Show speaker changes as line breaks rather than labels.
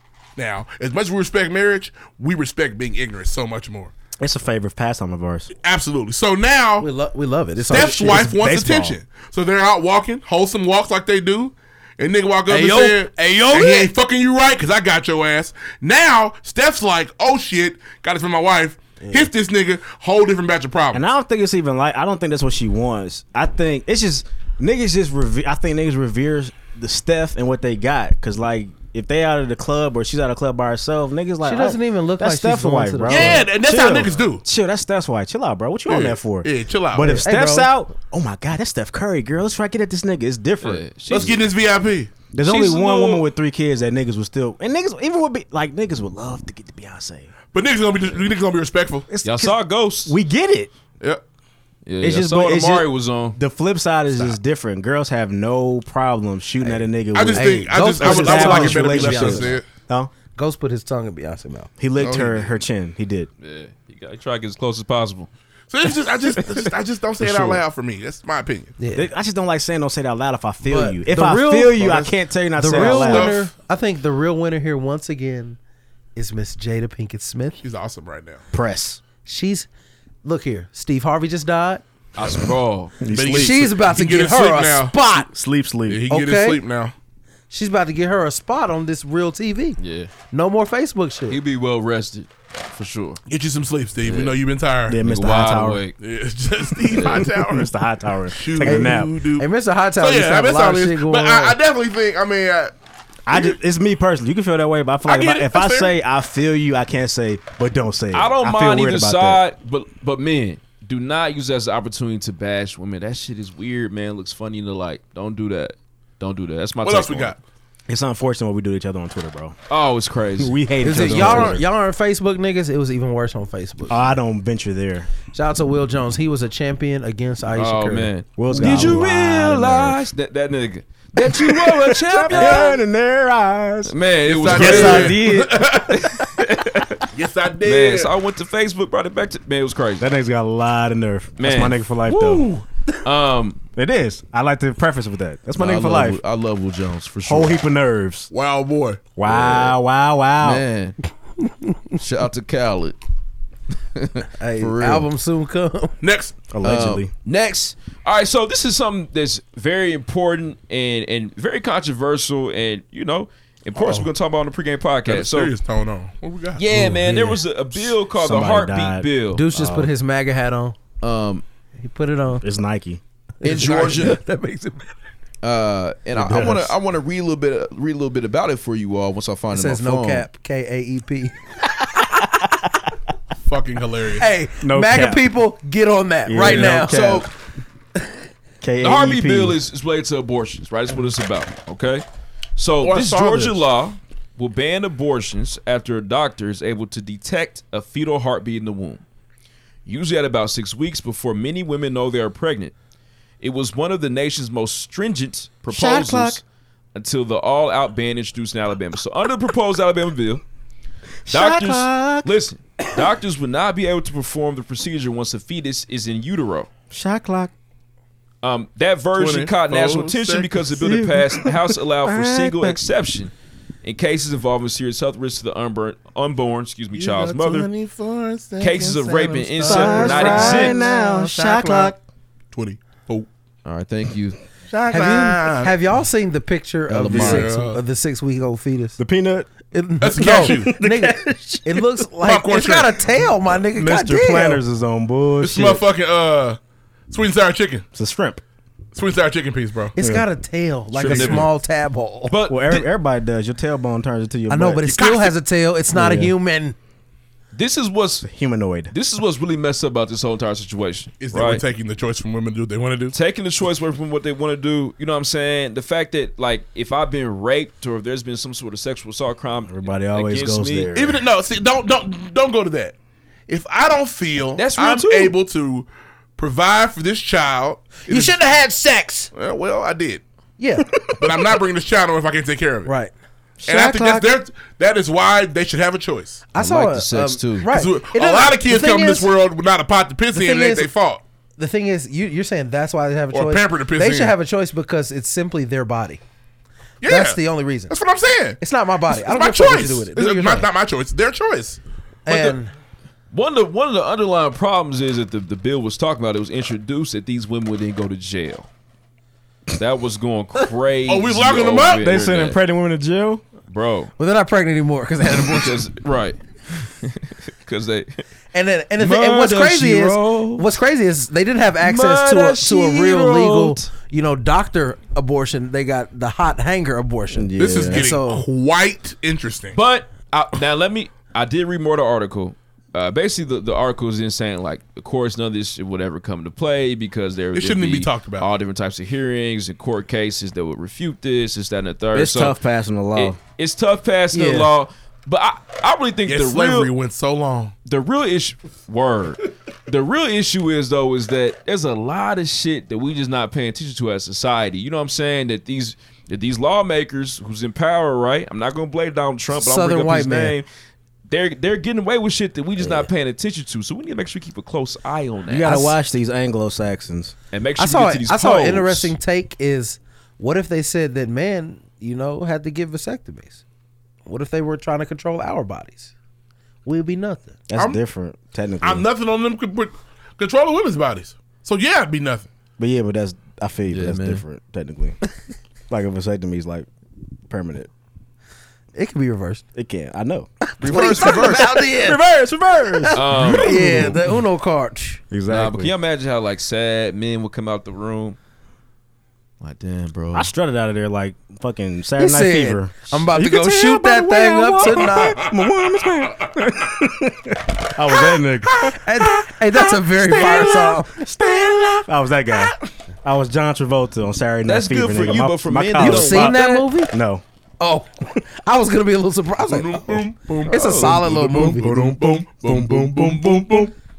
Now, as much as we respect marriage, we respect being ignorant so much more.
It's a favorite pastime of ours.
Absolutely. So now we
love we love it. It's
Steph's
all-
wife
it's
wants
baseball.
attention, so they're out walking wholesome walks like they do. And nigga walk
Hey,
up and
yo.
said,
Hey, yo,
and he
man."
ain't fucking you right because I got your ass." Now Steph's like, "Oh shit, got it from my wife." Hit this nigga, whole different batch of problems.
And I don't think it's even like I don't think that's what she wants. I think it's just niggas just revere. I think niggas revere the Steph and what they got. Cause like if they out of the club or she's out of the club by herself, niggas like
She doesn't
oh,
even look
that's
like she's
Steph's
going
wife,
to the
bro.
club. Yeah,
and that's how
Chill.
niggas do.
Chill, that's Steph's wife. Chill out, bro. What you on
Yeah.
that for?
Yeah, chill out.
But if
Hey,
Steph's
bro.
out, oh my god, that's Steph Curry, girl. Let's try to get at this nigga. It's different.
Let's get in this VIP.
There's only one woman with three kids that niggas would still and niggas even would be like niggas would love to get to Beyonce.
But niggas gonna be niggas gonna be respectful.
Y'all saw Ghost.
We get it.
Yep.
Yeah,
It's
I
just
saw
but
what
it's
Amari
just-
was on.
The flip side is just different. Girls have no problem shooting at a nigga.
I
with-
just think- I just- I would- I would like it better be left unsaid.
No,
Ghost put his tongue in Beyonce's mouth.
he licked
No, he
her her chin. He did.
Yeah, you gotta try to get as close as possible.
So it's just I just, it's just- I just don't say
For
it out
sure.
loud for me. That's my opinion.
They- I just don't like saying don't say it out loud if I feel
But
you. If
the
I
real-
feel you,
Well,
I
that's-
can't tell you not to
the
say it out
real
loud.
winner. I think the real winner here once again is Miss Jada Pinkett Smith.
She's awesome right now.
Press.
She's look here. Steve Harvey just died.
I scroll.
She's about to
He can
get,
his
her
sleep
a
now.
spot.
Sleep, sleep.
Yeah, he can get his
Okay.
sleep now.
She's about to get her a spot on this real TV.
Yeah.
No more Facebook shit.
He'll be well rested, for sure.
Get you some sleep, Steve. We know you've been tired.
Yeah, Mr.
Wide
Hightower.
awake.
Yeah, just Steve Hightower.
Mr. Hightower.
Shoot.
Take a nap.
Hey,
Mr. Hightower
So
used to
yeah, I
have a
mean,
lot
all
of
this.
shit going
But
on.
I, I definitely think. I mean, I,
I just, it's me personally. You can feel that way, but I feel
I
like if,
get
I,
it.
if I
That's fair.
say I feel you, I can't say, but don't say it.
I don't
feel
mind
weird
either
about that.
side, but but men, do not use that as an opportunity to bash women. That shit is weird, man. Looks funny to like. Don't do that. Don't do that. That's my.
What
take
else we
on
got?
It's unfortunate what we do to each other on Twitter, bro.
it. Oh, it's crazy.
We hate
Is it
each other. on
y'all
Twitter.
aren't, y'all aren't Facebook niggas? It was even worse on Facebook.
Oh,
Uh,
I don't venture there.
Shout out to Will Jones. He was a champion against Aisha
Oh
Curry.
man,
Will's
did
got a
you
lot of
realize that that nigga that you were a champion?
in their eyes.
Man, it was
I
crazy.
did.
Yes, I did.
yes, I did.
Man, so I went to Facebook, brought it back to man. It was crazy.
That nigga's got a lot of nerve. That's
Man.
my nigga for life,
Woo. Um,
though. It is. I like to preface with that. That's my
I
nigga for
love
life.
Will- I love Will Jones for sure.
Whole heap of nerves.
wow, boy.
Wow, wow, wow.
Man, shout out to Khaled.
Hey,
For real.
album soon come.
Next,
Allegedly.
Um, next,
All right, so this is something that's very important and and very controversial, and you know, of course, we're gonna talk about on the pregame
got a
podcast. So,
serious tone on. What we got?
yeah, man, there
yeah.
was a, a bill called the
Somebody
heartbeat
died.
bill.
Deuce just put his MAGA hat on.
um,
He put it on.
it's Nike.
in Georgia,
that makes it better.
uh, and I
It
want
does.
to I want to read a little bit read a little bit about it for you all once I
It
find it.
says
in my
no
phone.
cap. K A E P.
Fucking hilarious.
Hey,
No
MAGA
cap.
people, get on that right
no
now.
So
cap. E
The Harvey bill is, is related to abortions, right? That's what it's about. Okay. So
Oh, I
this
saw
Georgia
this.
law will ban abortions after a doctor is able to detect a fetal heartbeat in the womb. Usually at about six weeks before many women know they are pregnant. It was one of the nation's most stringent proposals until the all out ban introduced in Alabama. So under the proposed Alabama bill, doctors listen, doctors would not be able to perform the procedure once a fetus is in utero.
shot clock.
Um, that version
24
caught national attention
seconds.
because the bill that passed the House allowed for single exception in cases involving serious health risks to the unborn, unborn excuse me, child's mother. Cases of rape and incest will not exist.
now, shot clock.
Twenty. Oh,
all right, thank you.
Have, you, have y'all seen the picture of the
Lamar.
six
Yeah.
of the six week old fetus?
The peanut.
It,
That's
no,
cashew.
nigga, it looks like
Popcorn
it's got a
shrimp.
tail, my nigga.
Mr.
Goddamn.
Planners is on
this
bullshit.
motherfucking uh, sweet and sour chicken.
It's a shrimp.
Sweet and sour chicken piece, bro.
It's got a tail, like
Shrimp
a
nipple.
small tab hole.
But
Well,
th-
every, everybody does. Your tailbone turns into your.
I know,
butt.
but it still has a tail. It's not a
Yeah.
human.
this is what's
humanoid.
this is what's really messed up about this whole entire situation.
Is that we're
right?
taking the choice from women to do what they want to do?
taking the choice away from what they want to do. You know what I'm saying? The fact that like if I've been raped or if there's been some sort of sexual assault crime,
Everybody always
against
goes
me,
there.
Even if- no, see, don't don't don't go to that. If I don't feel
That's real
I'm
too.
able to provide for this child, it
You
is-
shouldn't have had sex.
Well, well, I did,
Yeah,
but I'm not bringing this child on if I can't take care of it.
right.
And I think that's their, that is why they should have a choice.
I, saw
like
a-
the sex,
um,
too.
Right,
'Cause
It
A
doesn't-
lot of
the
kids
thing
come in this
is-
world without a pot to piss
the
in and
thing
they,
is-
they fault.
The thing is, you, you're saying that's why they have a
Or
choice.
pamper to piss
they
in.
should have a choice because it's simply their body.
Yeah,
That's the only reason.
That's what I'm saying.
It's not my body. I
It's
don't
my
give a fuck what you
choice.
do with it.
It's
Do your
my-
thing.
not my choice. It's their choice.
and
One of the, one of the underlying problems is that the, the bill was talking about. It was introduced that these women would then go to jail. That was going crazy.
Oh, we locking them up?
over
They
the
sending
internet.
pregnant women to jail.
bro.
well, they're not pregnant anymore because they had an abortion.
'Cause- right? Because they
And then, and, the thing, and what's
Murder,
crazy
she
is
wrote.
what's crazy is they didn't have access
Murder,
to a to a
she
real legal,
wrote.
you know, doctor abortion. They got the hot hanger abortion.
This is
Yeah.
getting
So-
quite interesting.
But I, now let me. I did read more of the article. Uh, basically, the, the article is then saying like, of course, none of this shit would ever come to play because there
It shouldn't
there'd
even be talked about.
All different types of hearings and court cases that would refute this, this, that, and the third.
It's
So
tough passing the law.
it- it's tough passing the
Yeah.
law. But I, I really think
Yet
the
slavery
real
went so long.
the real issue word the real issue is though is that there's a lot of shit that we just not paying attention to as society you know what i'm saying that these that these lawmakers who's in power right i'm not gonna blame donald trump but i'm
Southern
gonna bring up
white
his
man.
name they're they're getting away with shit that we just not paying attention to so we need to make sure we keep a close eye on that
You gotta watch these Anglo Saxons.
and make sure
I
we
saw
get to
it-
these
I saw an
polls.
interesting take is what if they said that men, you know, had to give vasectomies? What if they were trying to control our bodies? We'd be nothing.
That's
I'm-
different technically.
I'm nothing on them c- but control of women's bodies. So yeah, it'd be nothing.
but yeah, but that's I feel you. but
Yeah,
that's
man.
different technically. like a vasectomy is like permanent.
It can be reversed.
It can. I know.
Reverse, reverse.
reverse, reverse.
Um,
yeah, the Uno card.
Nah, but can
Exactly.
you imagine how like sad men would come out the room? Like, damn, bro.
I strutted out of there like fucking Saturday Night
said,
Fever.
I'm about
You
to
can
go
tell
shoot
by the
that
way
thing
I
up
walk.
tonight.
I'm a woman's man. I was that nigga.
Hey, hey, that's a very fire song.
Stand up. I was that guy. I was John Travolta on Saturday Night
That's
Fever.
good for
nigga.
you,
My-
but for
my
men,
collar
they
You've
don't
was
seen
like
that
that.
movie?
popped. No.
Oh, I was gonna be a little surprised. I was like, oh. It's a solid little movie.
Boom, boom, boom, boom, boom, boom, boom.